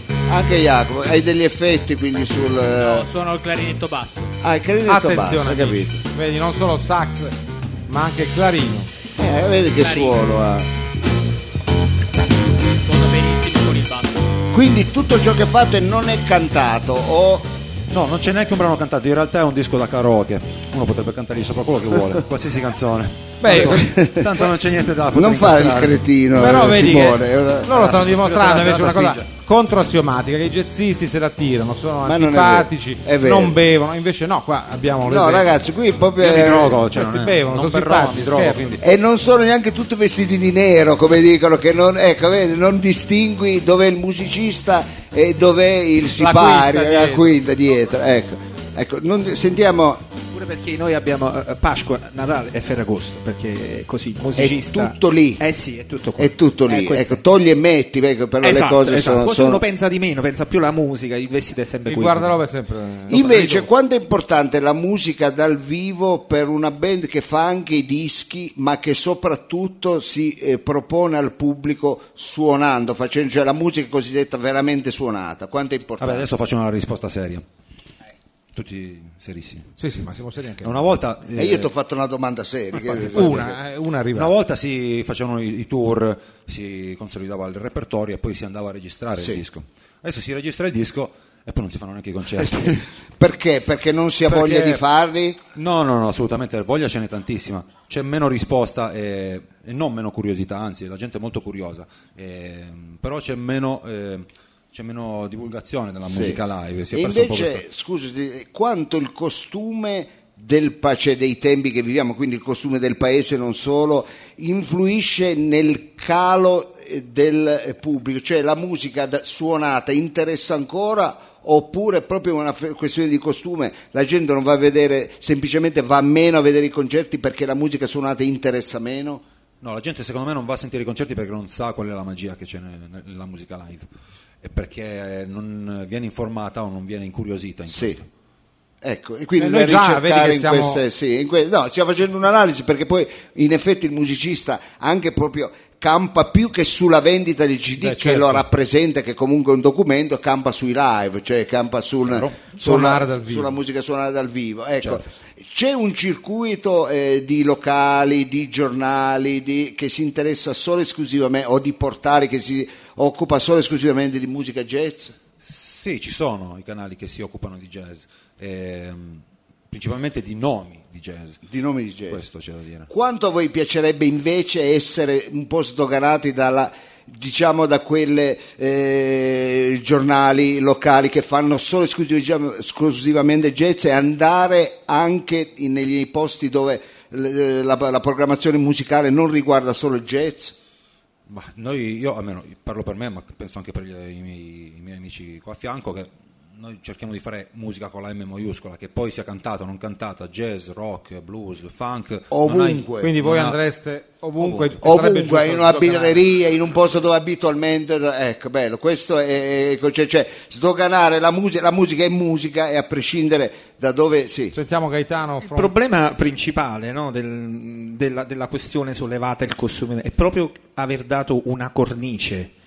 Anche Jacopo, hai degli effetti quindi sul... eh, Suono il clarinetto basso. Ah, il clarinetto basso, hai Attenzione, capito? amici. vedi non solo sax, ma anche clarino. Eh, vedi che eh. Clarino. suono ha. Suona benissimo con il basso. Quindi tutto ciò che fate non è cantato o... No, non c'è neanche un brano cantato, in realtà è un disco da karaoke. Uno potrebbe cantare sopra quello che vuole, qualsiasi canzone. Beh, tanto, tanto non c'è niente da poter Non fare il incastrare. cretino, Però eh, vedi Simone. che è una- loro stanno dimostrando la invece una serata cosa spinge. controassiomatica, che i jazzisti se la tirano, sono Ma non è vero. antipatici, È non, vero. bevono, invece no, qua abbiamo No, l'esempio. ragazzi, qui proprio... Io mi drogo, cioè, Questi non è- bevono, non sono per roba, simpatici, mi drogo, scherzi. quindi E non sono neanche tutti vestiti di nero, come dicono, che non, ecco, vedi, non distingui dov'è il musicista e dov'è il quinta sipario, eh, la dietro. quinta dietro. Ecco, ecco non- sentiamo, Pure perché noi abbiamo eh, Pasqua, Natale e Ferragosto, perché è così, il è musicista... tutto lì. Eh sì, è tutto qua. È tutto Eh, lì, questo ecco, togli e metti, ecco, però Esatto, le cose esatto. sono... Forse sono- uno pensa di meno, pensa più alla musica, il vestito è sempre Il quello. guardaroba è sempre... Invece, quanto è importante la musica dal vivo per una band che fa anche i dischi, ma che soprattutto si eh, propone al pubblico suonando, facendo cioè la musica cosiddetta veramente suonata? Quanto è importante? ecco. Vabbè, adesso faccio una risposta seria. Tutti serissimi. Sì, sì, ma siamo seri anche noi. Una volta... E io eh, ti ho fatto una domanda seria. che- Una, eh, una arriva. Una volta si facevano i, i tour, si consolidava il repertorio e poi si andava a registrare Sì. il disco. Adesso si registra il disco e poi non si fanno neanche i concerti. Perché? Perché non si ha Perché- Eh, voglia di farli? no, no, no, assolutamente, voglia ce n'è tantissima. C'è meno risposta e, e non meno curiosità, anzi la gente è molto curiosa, E, però c'è meno, eh, c'è meno divulgazione della musica live. Si è e perso un po' invece, questo. scusi, quanto il costume del pa- cioè dei tempi che viviamo, quindi il costume del paese non solo, influisce nel calo eh, del eh, pubblico, cioè la musica da- suonata interessa ancora oppure è proprio una fe- questione di costume, la gente non va a vedere, semplicemente va meno a vedere i concerti perché la musica suonata interessa meno? No, la gente secondo me non va a sentire i concerti perché non sa qual è la magia che c'è ne- nella musica live e perché non viene informata o non viene incuriosita in Sì. questo. Ecco, e quindi Eh, da noi già, vedi ricercare che in siamo- queste, sì, in que- no, stiamo facendo un'analisi perché poi in effetti il musicista anche proprio campa più che sulla vendita del CD Beh, che certo. lo rappresenta, che comunque è un documento, campa sui live, cioè campa sul, Chiaro. Suonare dal vivo. sulla musica suonata dal vivo. Ecco, Certo. c'è un circuito eh, di locali, di giornali di- che si interessa solo e esclusivamente, o di portali che si occupa solo e esclusivamente di musica jazz? Sì, ci sono i canali che si occupano di jazz, ehm, principalmente di nomi di jazz. Di nomi di jazz? Questo c'è da dire. Quanto a voi piacerebbe invece essere un po' sdoganati dalla diciamo da quelle eh, giornali locali che fanno solo esclusiv- esclusivamente jazz e andare anche in- negli posti dove eh, la, la programmazione musicale non riguarda solo il jazz Ma noi, io almeno parlo per me, ma penso anche per gli- i, miei, i miei amici qua a fianco, che noi cerchiamo di fare musica con la M maiuscola, che poi sia cantata o non cantata, jazz, rock, blues, funk. Ovunque. non Quindi voi non ha- andreste ovunque. e sarebbe giusto ovunque in una sdoganare. birreria in un posto dove abitualmente ecco bello questo è ecco, cioè, cioè, sdoganare la musica la musica è musica e a prescindere da dove sì Sentiamo Gaetano. Il from- problema principale no, del- della, della questione sollevata il costume è proprio aver dato una cornice